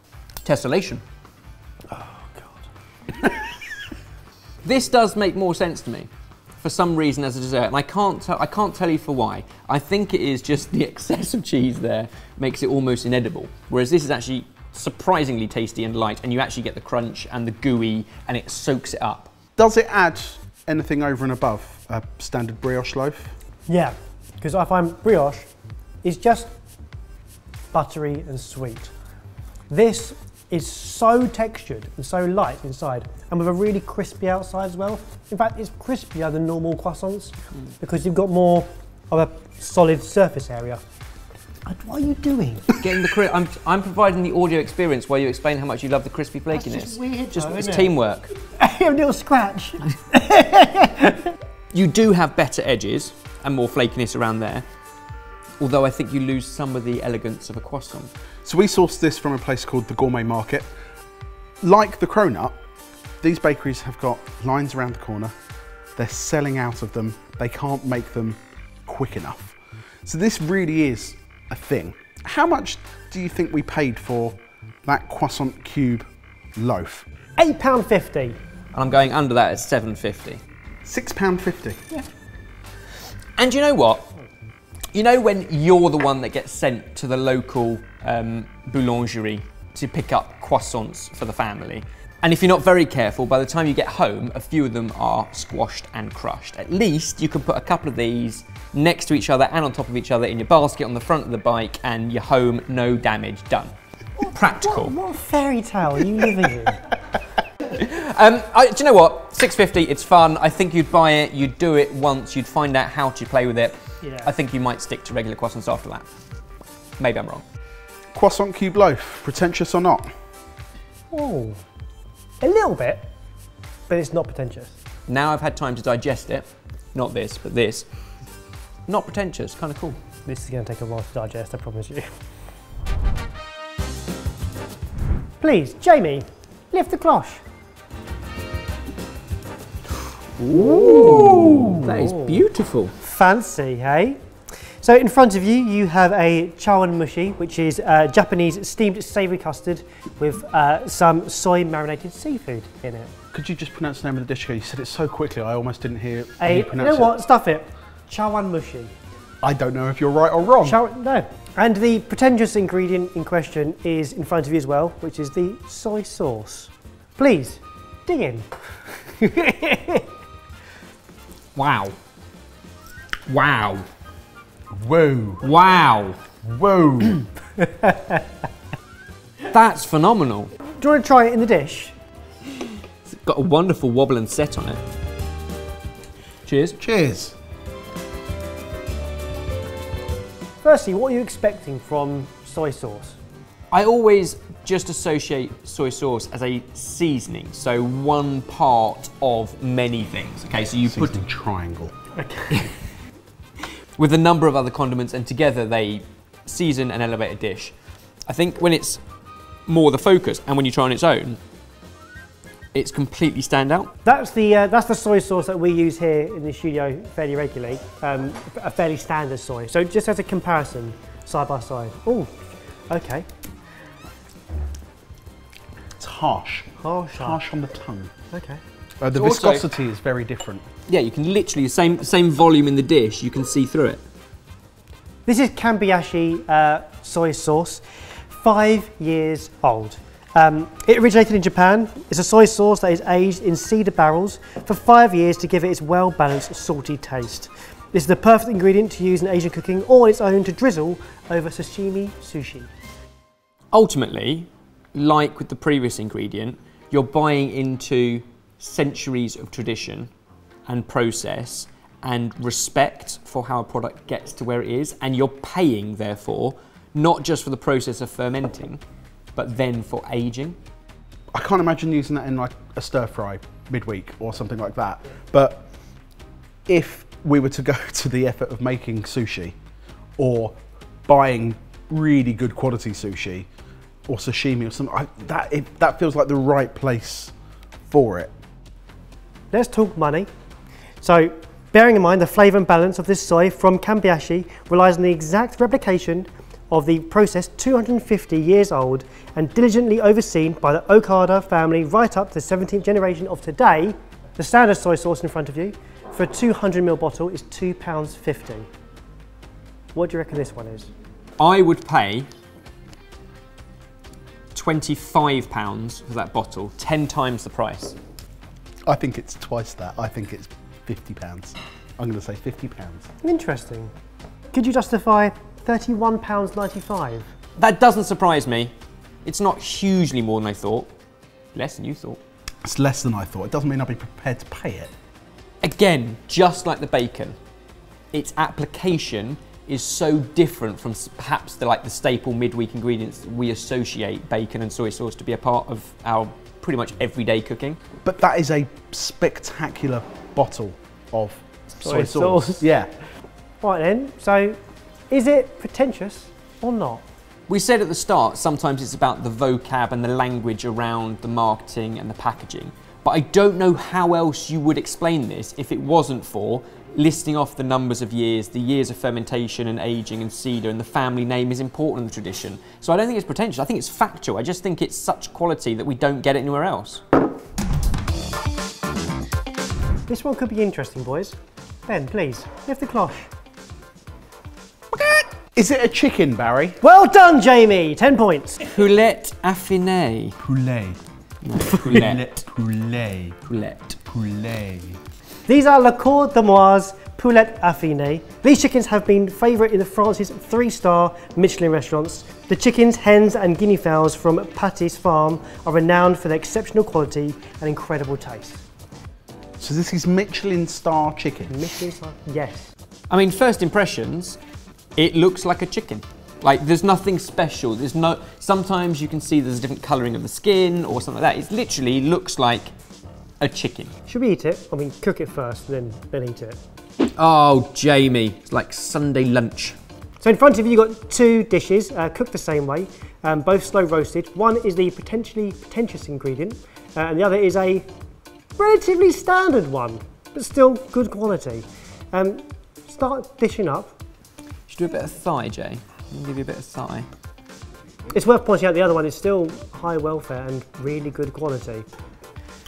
Tessellation. Oh God. This does make more sense to me for some reason as a dessert, and I can't I can't tell you for why. I think it is just the excess of cheese there makes it almost inedible, whereas this is actually surprisingly tasty and light, and you actually get the crunch and the gooey, and it soaks it up. Does it add anything over and above a standard brioche loaf? Yeah, because I find brioche is just buttery and sweet. This is so textured and so light inside, and with a really crispy outside as well. In fact, it's crispier than normal croissants because you've got more of a solid surface area. What are you doing? Getting the cri- I'm, I'm providing the audio experience while you explain how much you love the crispy flakiness. just weird Just though, it's teamwork. a little scratch. You do have better edges and more flakiness around there, although I think you lose some of the elegance of a croissant. So we sourced this from a place called the Gourmet Market. Like the Cronut, these bakeries have got lines around the corner. They're selling out of them. They can't make them quick enough. So this really is a thing. How much do you think we paid for that croissant cube loaf? £8.50. And I'm going under that at 750. £6.50. Yeah. And you know what? You know when you're the one that gets sent to the local um, boulangerie to pick up croissants for the family, and if you're not very careful, by the time you get home, a few of them are squashed and crushed. At least you can put a couple of these next to each other and on top of each other in your basket on the front of the bike, and you're home, no damage done. Practical. What fairy tale are you living in? Um, I, do you know what? 650, it's fun. I think you'd buy it, you'd do it once, you'd find out how to play with it. Yeah. I think you might stick to regular croissants after that. Maybe I'm wrong. Croissant cube loaf, pretentious or not? Oh, a little bit, but it's not pretentious. Now I've had time to digest it. Not this, but this. Not pretentious, kind of cool. This is going to take a while to digest, I promise you. Please, Jamie, lift the cloche. Ooh that is beautiful. Fancy, hey? So in front of you, you have a chawan mushi, which is uh, Japanese steamed savoury custard with uh, some soy marinated seafood in it. Could you just pronounce the name of the dish again? You said it so quickly, I almost didn't hear A, you you pronounce know it. what? Stuff it. Chawan mushi. I don't know if you're right or wrong. No. And the pretentious ingredient in question is in front of you as well, which is the soy sauce. Please, dig in. Wow. Wow. Whoa, Wow. whoa. That's phenomenal. Do you want to try it in the dish? It's got a wonderful wobble and set on it. Cheers. Cheers. Firstly, what are you expecting from soy sauce? I always just associate soy sauce as a seasoning, so one part of many things. Okay, so you put Seasoning triangle. with a number of other condiments, and together they season and elevate a dish. I think when it's more the focus, and when you try on its own, it's completely stand out. That's the uh, that's the soy sauce that we use here in the studio fairly regularly. Um, a fairly standard soy. So just as a comparison, side by side. Oh, okay. It's harsh. Harsh. Harsh on the tongue. Okay. Uh, the Also- viscosity is very different. Yeah, you can literally the same same volume in the dish, you can see through it. This is Kamebishi uh, soy sauce, five years old. Um, it originated in Japan. It's a soy sauce that is aged in cedar barrels for five years to give it its well balanced salty taste. This is the perfect ingredient to use in Asian cooking or on its own to drizzle over sashimi sushi. ultimately, like with the previous ingredient, you're buying into centuries of tradition and process and respect for how a product gets to where it is, and you're paying, therefore, not just for the process of fermenting, but then for aging. I can't imagine using that in like a stir fry midweek or something like that. But if we were to go to the effort of making sushi or buying really good quality sushi or sashimi or something, I, that it, that feels like the right place for it. Let's talk money. So, bearing in mind the flavour and balance of this soy from Kamebishi relies on the exact replication of the process 250 years old and diligently overseen by the Okada family right up to the 17th generation of today. The standard soy sauce in front of you for a 200ml bottle is £2.50. What do you reckon this one is? I would pay £25 for that bottle, 10 times the price. I think it's twice that. I think it's fifty pounds. I'm going to say fifty pounds. Interesting. Could you justify £31.95? That doesn't surprise me. It's not hugely more than I thought. Less than you thought. It's less than I thought. It doesn't mean I'll be prepared to pay it. Again, just like the bacon, its application is so different from perhaps the like the staple midweek ingredients that we associate bacon and soy sauce to be a part of our pretty much everyday cooking. But that is a spectacular bottle of soy, Soy sauce. sauce. Yeah. Right then, so is it pretentious or not? We said at the start, sometimes it's about the vocab and the language around the marketing and the packaging. But I don't know how else you would explain this if it wasn't for listing off the numbers of years, the years of fermentation and aging and cedar, and the family name is important in the tradition. So I don't think it's pretentious, I think it's factual. I just think it's such quality that we don't get it anywhere else. This one could be interesting, boys. Ben, please, lift the cloth. Is it a chicken, Barry? Well done, Jamie. 10 points. Poulet affiné. Poulet. Poulet. Poulet. Poulet. Poulet. These are Le Cour d'Armoise Poulet Affiné. These chickens have been favourite in the France's three-star Michelin restaurants. The chickens, hens and guinea fowls from Patty's farm are renowned for their exceptional quality and incredible taste. So this is Michelin star chicken. Michelin star? Yes. I mean, first impressions, it looks like a chicken. Like there's nothing special. There's no. Sometimes you can see there's a different colouring of the skin or something like that. It literally looks like a chicken. Should we eat it? I mean, cook it first, then, then eat it. Oh, Jamie, it's like Sunday lunch. So in front of you, you've got two dishes uh, cooked the same way, um, both slow roasted. One is the potentially pretentious ingredient, uh, and the other is a relatively standard one, but still good quality. Um, start dishing up. Should do a bit of thigh, Jay. I'll give you a bit of thigh. It's worth pointing out the other one is still high welfare and really good quality.